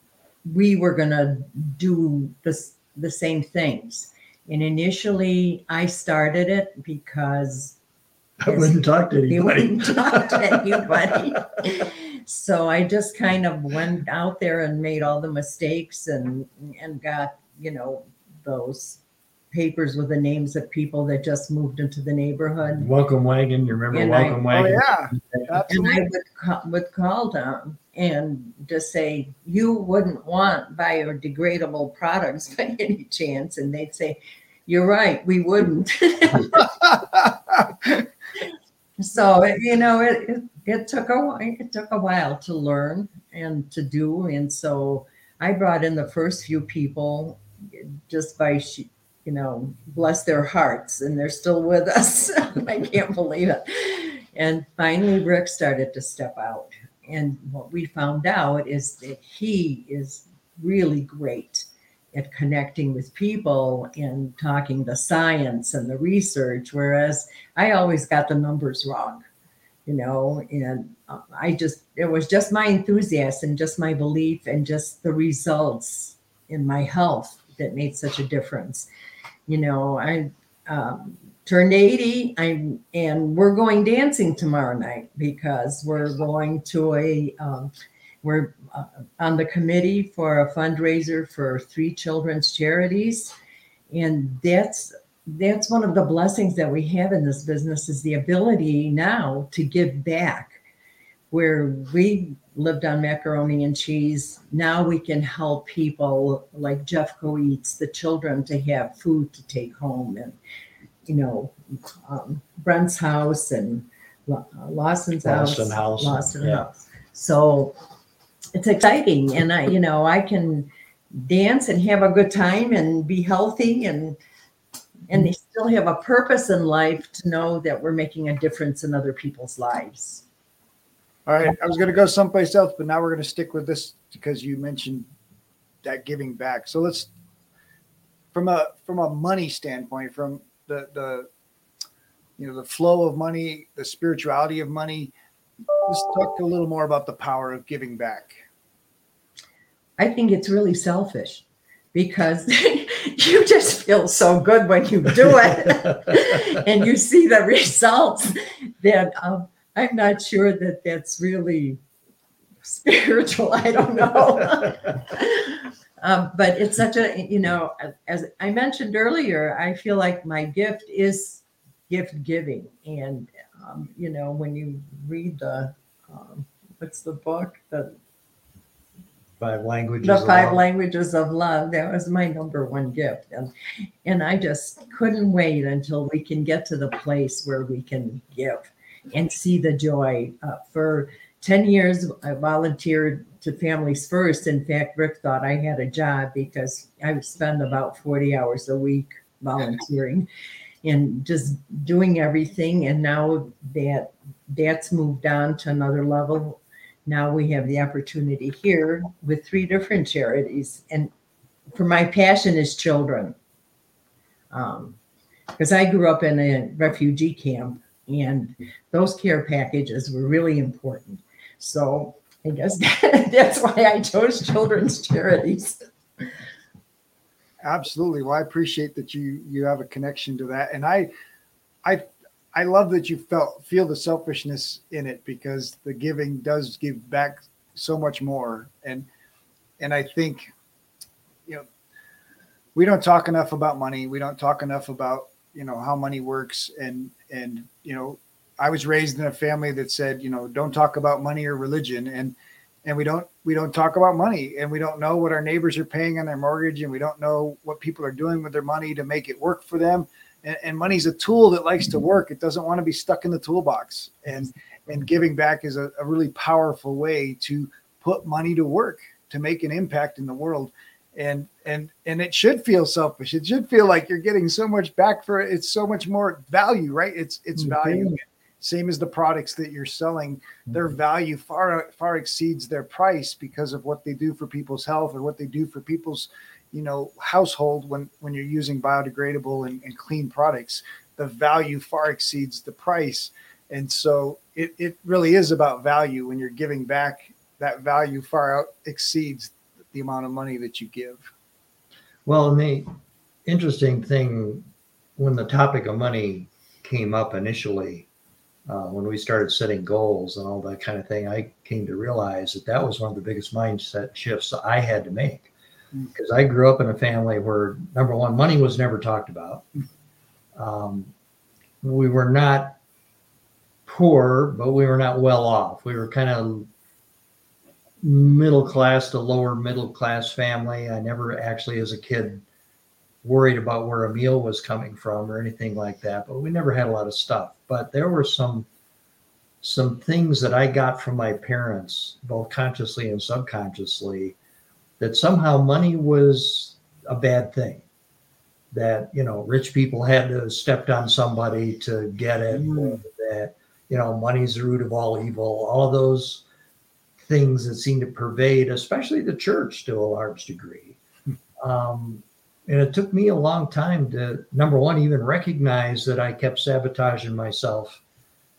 we were going to do this, the same things. And initially, I started it because I wouldn't talk to you anybody. wouldn't talk to anybody. so I just kind of went out there and made all the mistakes and and got you know those papers with the names of people that just moved into the neighborhood. Welcome wagon. You remember And I- Welcome Oh Wagon? yeah, And I would call, would call them and just say, "You wouldn't want biodegradable products by any chance," and they'd say, "You're right, we wouldn't." so you know it, it it took a while it took a while to learn and to do and so i brought in the first few people just by sh- you know bless their hearts and they're still with us. I can't believe it. And finally rick started to step out and what we found out is that he is really great at connecting with people and talking the science and the research whereas I always got the numbers wrong, you know, and uh, I just, it was just my enthusiasm, just my belief, and just the results in my health that made such a difference. You know, I um, turned 80 I'm, and we're going dancing tomorrow night because we're going to a, um, we're uh, on the committee for a fundraiser for three children's charities. And that's that's one of the blessings that we have in this business is the ability now to give back where we lived on macaroni and cheese now we can help people like Jeff jeffco eats the children to have food to take home and you know um, brent's house and La- uh, lawson's house Lawson House, lawson yeah. house so it's exciting and i you know i can dance and have a good time and be healthy and and they still have a purpose in life to know that we're making a difference in other people's lives. All right, I was going to go someplace else, but now we're going to stick with this because you mentioned that giving back. So let's, from a from a money standpoint, from the the, you know, the flow of money, the spirituality of money. Let's talk a little more about the power of giving back. I think it's really selfish because you just feel so good when you do it and you see the results that um, I'm not sure that that's really spiritual. I don't know. um, but it's such a, you know, as I mentioned earlier, I feel like my gift is gift giving. And, um, you know, when you read the, um, what's the book? The Five languages. the of five love. languages of love that was my number one gift and and i just couldn't wait until we can get to the place where we can give and see the joy uh, for 10 years i volunteered to families first. In fact rick thought i had a job because i would spend about 40 hours a week volunteering and just doing everything. And now that that's moved on to another level. Now we have the opportunity here with three different charities. And for my passion is children. Um, because i grew up in a refugee camp and those care packages were really important so i guess that's why i chose children's charities Absolutely. Well, I appreciate that you you have a connection to that, and I, I, I love that you felt feel the selfishness in it because the giving does give back so much more. And and I think you know we don't talk enough about money. We don't talk enough about you know how money works and and you know I was raised in a family that said you know don't talk about money or religion. And and we don't we don't talk about money. And we don't know what our neighbors are paying on their mortgage. And we don't know what people are doing with their money to make it work for them. And, and money's a tool that likes to work. It doesn't want to be stuck in the toolbox. And and giving back is a, a really powerful way to put money to work to make an impact in the world. And and and it should feel selfish. It should feel like you're getting so much back for it. It's so much more value right? It's it's mm-hmm. value same as the products that you're selling their mm-hmm. value far far exceeds their price because of what they do for people's health or what they do for people's you know household when when you're using biodegradable and, and clean products. The value far exceeds the price. And so it, it really is about value when you're giving back. That value far out exceeds the amount of money that you give. Well, and the interesting thing when the topic of money came up initially, uh, when we started setting goals and all that kind of thing, I came to realize that that was one of the biggest mindset shifts I had to make. Because I grew up in a family where, number one, money was never talked about. Um, we were not poor, but we were not well off. We were kind of middle class to lower middle class family. I never actually, as a kid, worried about where a meal was coming from or anything like that. But we never had a lot of stuff. But there were some some things that I got from my parents, both consciously and subconsciously, that somehow money was a bad thing. That you know, rich people had to stepped on somebody to get it. Mm. That you know, money's the root of all evil. All of those things that seem to pervade, especially the church to a large degree. Um, and it took me a long time to, number one, even recognize that I kept sabotaging myself